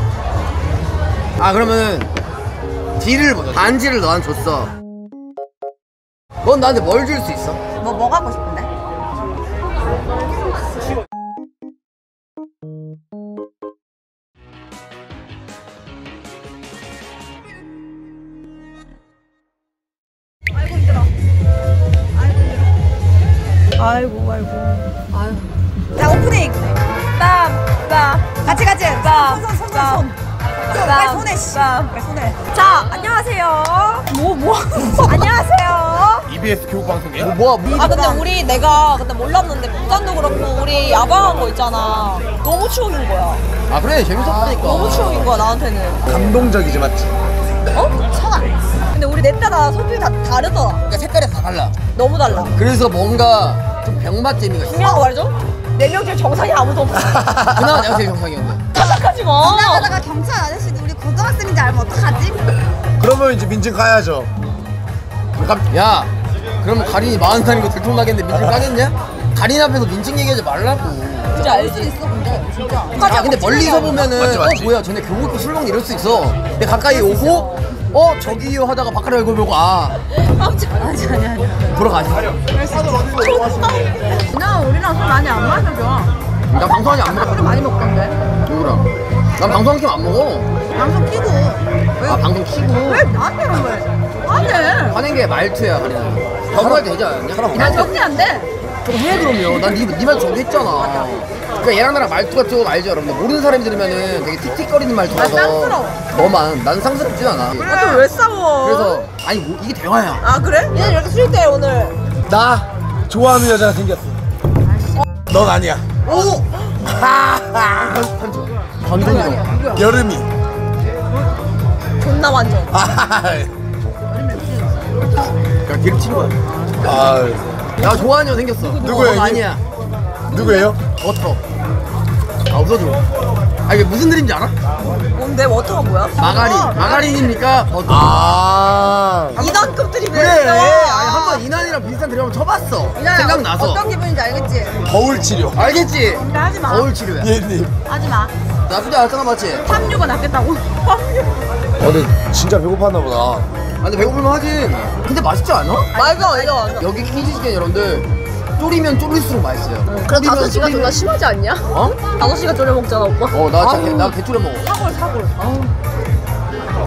아 그러면 딜을 보자 반지를 너한테 줬어 넌 나한테 뭘 줄 수 있어? 뭐, 뭐 갖고 싶은데? 아이고 힘들어. 아이고 힘들어. 아이고 아이고. 아유. 자 오프닝. 빰 빰. 같이 같이. 손손손손 손. 손. 빨리 손에 씨. 빨리 손에. 자 안녕하세요. 뭐 뭐. 안녕하세요. EBS 교육 방송이야? 뭐 뭐야 아 근데 우리 내가 근데 몰랐는데 부산도 그렇고 우리 야방한 거 있잖아 너무 추억인 거야 아 그래 재밌었다니까 너무 추억인 거야 나한테는 감동적이지 맞지? 어? 천아 근데 우리 넷다 성격이 다 다르더라 그러니까 색깔이 다 달라 너무 달라 그래서 뭔가 좀 병맛 재미가 있어 중요한 거 말이죠? 네명 중에 정상이 아무도 없어 그나마 내가 제일 정상이었는데 탈락하지 마 지나가다가 경찰 아저씨도 우리 고등학생인지 알면 어떡하지? 그러면 이제 민증 가야죠. 야 그럼 가린이 마흔 살인 거 들통나겠는데 민증 까겠냐? 가린 앞에서 민증 얘기하지 말라고 진짜 알지? 있어 근데 진짜. 야 근데 멀리서 보면은 맞지, 맞지. 어 뭐야 쟤네 교복 입고 술 먹는 이럴 수 있어 근데 가까이 오고 어 저기요 하다가 바깥에 얼굴 보고 아 아니 아니 아니. 돌아가지 나 우리랑 술 많이 안 마셔줘. 나 방송하지 안 먹어 술 많이 먹던데. 누구랑? 난 방송 키면 안 먹어 방송 키고. 왜, 아 방송 키고 왜 나한테는 왜? 안 돼. 하는 게 말투야 방송할 때 되지 않았냐? 난 정리 안 돼. 좀해 그러면 난니말 정했잖아 그러니까 얘랑 나랑 말투가 좀 알죠 여러분들 모르는 사람이 들으면은 되게 틱틱거리는 말투라서 난 쌍스러워. 너만 난 상스럽진 않아 아, 왜 싸워? 그래서 아니 뭐, 이게 대화야 아 그래? 얘는 이렇게 쉴때 오늘 나 좋아하는 여자가 생겼어. 넌 아니야. 오! 하하 반전이다 여름이. 존나 완전 아, 그냥 뒤를 친 거야 아, 나 좋아하는 여 생겼어 누구야, 어? 아니야 누구예요? 버터 아 웃어줘 아 이게 무슨 일인지 알아? 뭔데 워터가 뭐야? 마가린 마가린입니까 버터 아. 아, 이단급들이 그래 아니 한번 이난이랑 비슷한 드라마 쳐봤어 생각나서 어떤 기분인지 알겠지? 거울 치료. 알겠지? 근데 하지 마. 거울 치료야 예님. 하지 마. 나쁘지 않았잖아 맞지? 3류가 낫겠다고. 어, 근데 진짜 배고팠나 보다. 아 근데 배고플만 하지 근데 맛있지 않아? 안 돼. 여기 퀴즈시간 여러분들 졸이면 졸릴수록 맛있어요 그럼 다섯 시가 존나 심하지 않냐? 어? 다섯 시가 졸여 먹잖아 오빠. 어나 진짜 나 개졸여 먹어 사골 사골.